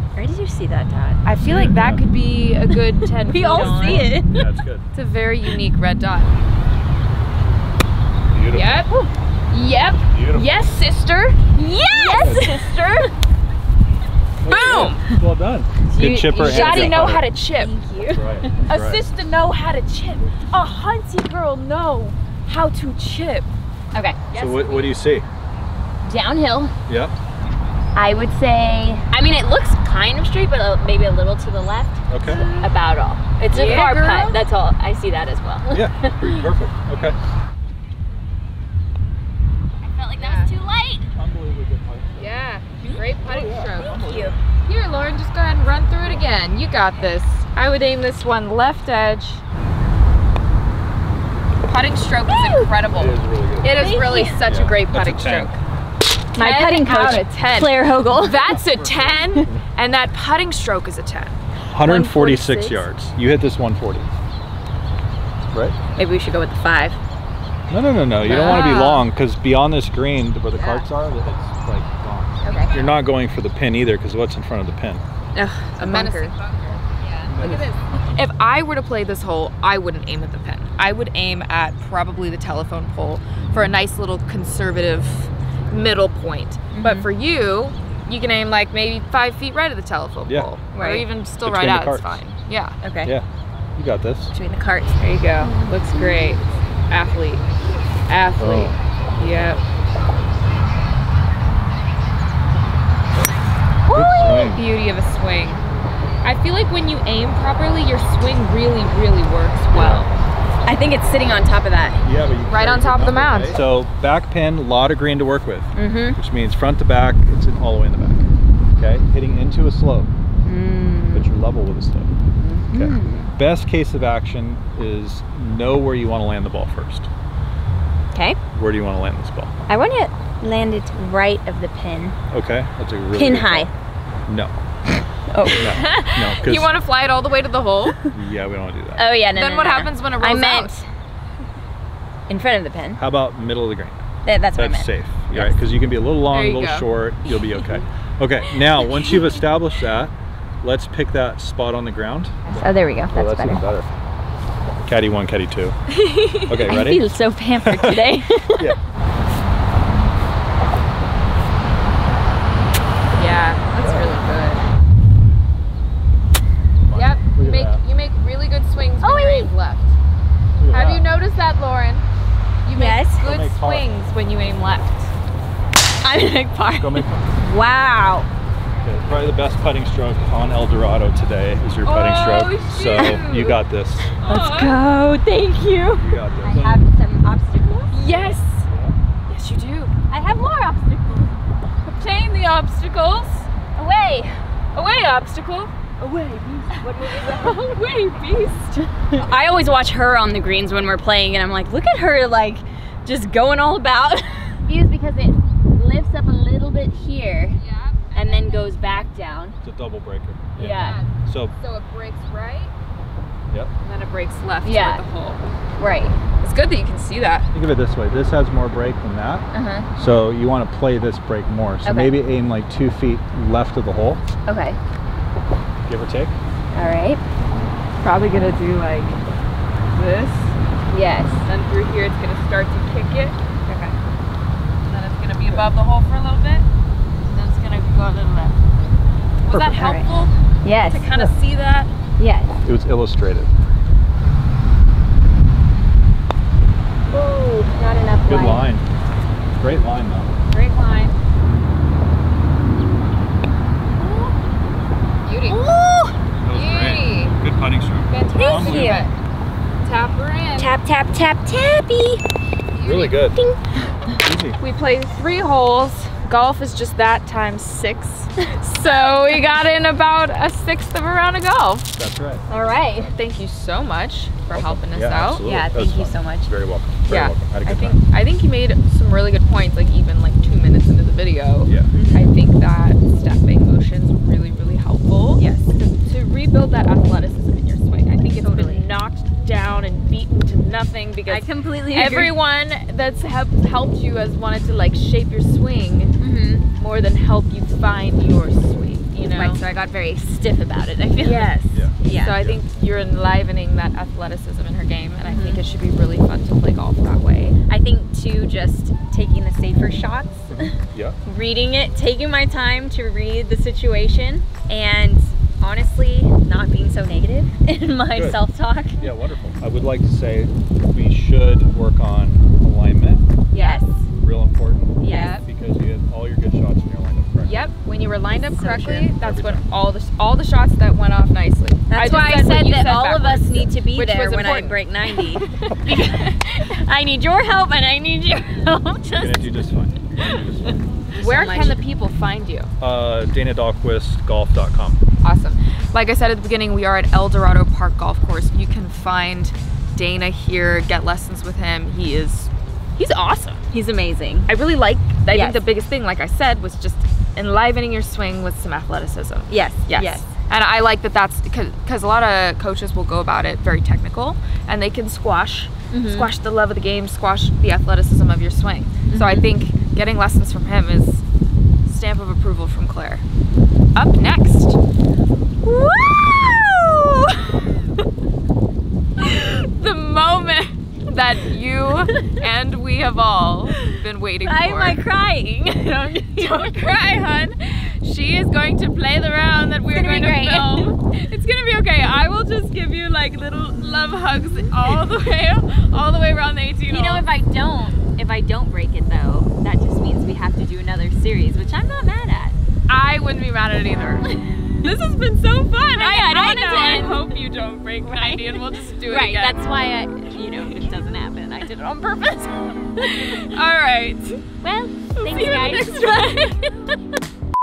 Where did you see that, Dot? I feel like that could be a good 10 We feet all on. see it. yeah, it's good. It's a very unique red dot. Beautiful. Yep. Yep. Beautiful. Yes, sister. Yes, sister. Boom. Well done. Good You- chipper you Shotty know how to chip. Thank you. That's right. A right. sister know how to chip. A hunty girl know how to chip. Okay. So what, what do you see? Downhill. Yep. I would say. I mean, it looks kind of straight, but uh, maybe a little to the left. Okay. About all. It's a Yeah, far girl. putt. That's all. I see that as well. Yeah. Perfect. Okay. I felt like that was too light. Unbelievably good putt. Yeah, great putting oh, stroke. Thank you. Here, Lauren, just go ahead and run through it again. You got this. I would aim this one left edge. Putting stroke is incredible. It is really good. It is really such Yeah, a great that's a putting stroke. My putting out coach, of 10. Claire Hogle. That's a 10, and that putting stroke is a 10. 146 146? yards. You hit this 140. Right? Maybe we should go with the five. No, no, no, no. You don't want to be long because beyond this green, where the Yeah. carts are, it's like gone. Okay. You're not going for the pin either because what's in front of the pin? Ugh, a bunker. Look at this. If I were to play this hole, I wouldn't aim at the pin. I would aim at probably the telephone pole for a nice little conservative middle point. Mm-hmm. But for you, you can aim like maybe five feet right of the telephone Yeah. pole, or Right. even still Between right the out. It's fine. Yeah. Okay. Yeah. You got this. Between the carts. There you go. Looks great. Athlete. Athlete. Oh. Yep. Good swing. Beauty of a swing. I feel like when you aim properly, your swing really, really works well. I think it's sitting on top of that. Yeah, but you Right on top of the number, mound. right? So back pin, a lot of green to work with, Mm-hmm. which means front to back, it's in all the way in the back. Okay, hitting into a slope, Mm. but you're level with a slope. Okay. Mm. Best case of action is know where you want to land the ball first. Okay. Where do you want to land this ball? I want to land it right of the pin. Okay, that's a really Pin good high. call. No, Oh. no, no. Because You want to fly it all the way to the hole? yeah, we don't want to do that. Oh yeah, no. Then no, what no, no. happens when it rolls I meant out? in front of the pin. How about middle of the green? That, that's what I That's meant. safe, yeah, right? Because you can be a little long, a little go. short. You'll be okay. Okay, now once you've established that, let's pick that spot on the ground. Oh, there we go. That's, oh, that's better. even better. Caddy one, caddy two. Okay, I ready? feel so pampered today. Yeah. Yeah, that's really good. Yep, Look you at make that. you make really good swings when Oh, you're wait. aimed left. Look at Have you that. noticed that, Lauren? You make Yes. good Go make par. swings when you aim left. I'm a big part. Go make Wow. Okay, probably the best putting stroke on El Dorado today is your putting Oh, stroke. So you got this. Let's go. Thank you. You got this. I have some obstacles. Yes. Yes, you do. I have more obstacles. Obtain the obstacles. Away. Away, obstacle. Away, beast. What movie is that? Away, beast. I always watch her on the greens when we're playing, and I'm like, look at her, like, just going all about. Views because it lifts up a little bit here Yeah. and then goes back down. It's a double breaker. Yeah. So, So it breaks right, yep. and then it breaks left Yeah. the hole. Right. It's good that you can see that. Think of it this way. This has more break than that. Uh huh. So you want to play this break more. So Okay. maybe aim like two feet left of the hole, Okay. give or take. All right. Probably gonna do like this. Yes. Then through here, it's gonna start to kick it. Okay. And Then it's gonna be above the hole for a little bit. Then it's gonna go a little left. Was that Perfect. All right. helpful Yes. to kind of see that? Yes. It was illustrated. Ooh, not enough Good light. line. Great line though. Great line. Beauty. Ooh. That was Beauty. great. Good putting stroke. Fantastic. you. Tap her in. Tap, tap, tap, tappy. Really good. Easy. We played three holes. Golf is just that times six. so we got in about a sixth of a round of golf. That's right. All right. Thank you so much for helping us yeah, out. Absolutely. Yeah, thank you fun. so much. Very welcome. Very yeah, welcome. Had a I good think time. I think you made some really good points. Like even like two minutes into the video, Yeah. Mm-hmm. I think that stepping motion's really really helpful. Yes. To, to rebuild that athleticism in your swing. I think it's Totally. been knocked down and beaten to nothing because I completely agree. everyone that's helped helped you has wanted to like shape your swing Mm-hmm. more than help you find your swing. You know. Right, so I got very stiff about it. I feel. Yes. Yeah. Yeah. So I think you're enlivening that athleticism in her game, and I Mm-hmm. think it should be really fun to play golf that way. I think too, just taking the safer shots, Yeah. reading it, taking my time to read the situation, and honestly, not being so negative in my Good. self-talk. Yeah, wonderful. I would like to say we should work on alignment. Yes. Real important. Yes. Because you had all your good shots when you're lined up correctly. Yep. When you were lined up So correctly, true. that's Every when time. all the all the shots that went off nicely. That's just why I what said you that all of us need to be which there was when I break 90. because I need your help and I need your help. You're Just gonna do just fine. You're gonna do just fine. Where so can much. the people find you? Uh, DanaDahlquistGolf.com. Awesome. Like I said at the beginning, we are at El Dorado Park Golf Course. You can find Dana here, get lessons with him. He is he's awesome. he's amazing. I really like I Yes. think the biggest thing, like I said, was just enlivening your swing with some athleticism. Yes. Yes. Yes. And I like that that's because a lot of coaches will go about it very technical and they can squash Mm-hmm. squash the love of the game, squash the athleticism of your swing. So I Mm-hmm. think getting lessons from him is stamp of approval from Claire. Up next. Woo! the moment that you and we have all been waiting Why for. Why am I crying? Don't cry, hun. She is going to play the round that we're going to great. film. It's gonna be okay. I will just give you like little love hugs all the way, all the way around the 18 You know, if I don't, if I don't break it though, that just means we have to do another series, which I'm not mad at. I wouldn't be mad at it either. this has been so fun. I, I don't I, want it to know. I hope you don't break 90 and we'll just do it right. again. That's why I, you know, it doesn't happen, I did it on purpose. all right. well, thanks See you guys.